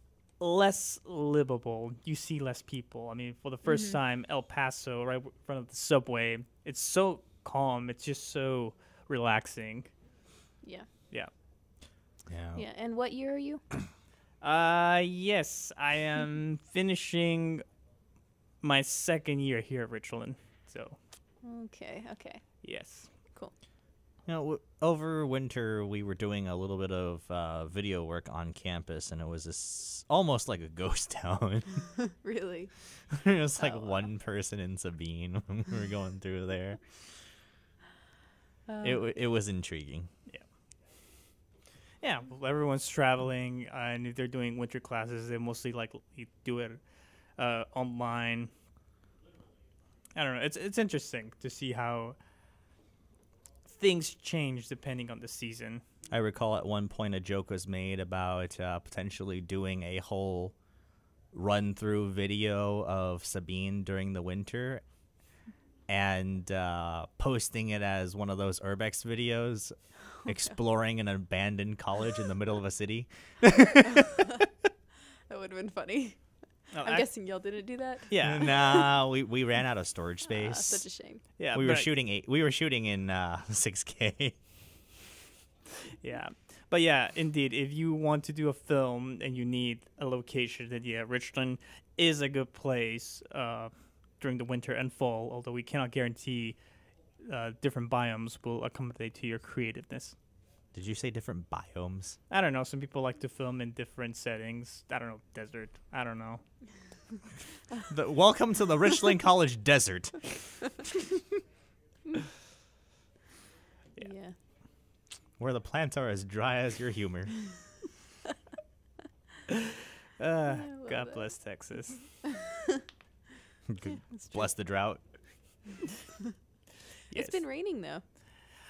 less livable. You see less people. I mean, for the 1st time, El Paso, right in front of the subway, it's so calm. It's just so relaxing. Yeah. Yeah. Yeah. Yeah. And what year are you? Uh, yes, I am finishing my second year here at Richland. So, Okay. Okay. yes. Cool. You know, w- over winter we were doing a little bit of uh, video work on campus, and it was this almost like a ghost town. Really? it was like Oh, wow. one person in Sabine when we were going through there. Uh, It w- it was intriguing. Yeah, well, everyone's traveling, uh, and if they're doing winter classes, they mostly like do it uh, online. I don't know. It's it's interesting to see how things change depending on the season. I recall at one point a joke was made about uh, potentially doing a whole run through video of Sabine during the winter and uh, posting it as one of those Urbex videos exploring an abandoned college in the middle of a city. that would have been funny. Oh, I'm ac- guessing y'all didn't do that. Yeah, nah, we, we ran out of storage Ah, space. such a shame. yeah. we were but- shooting eight, we were shooting in uh, 6K. Yeah. But yeah, indeed, if you want to do a film and you need a location, then yeah, Richland is a good place uh, during the winter and fall, although we cannot guarantee uh, different biomes will accommodate to your creativeness. Did you say different biomes? I don't know. Some people like to film in different settings. I don't know, desert. I don't know. The, welcome to the Richland College Desert. Yeah. Yeah. Where the plants are as dry as your humor. Uh, God that. bless Texas. Good- That's true. Bless the drought. It's been raining though.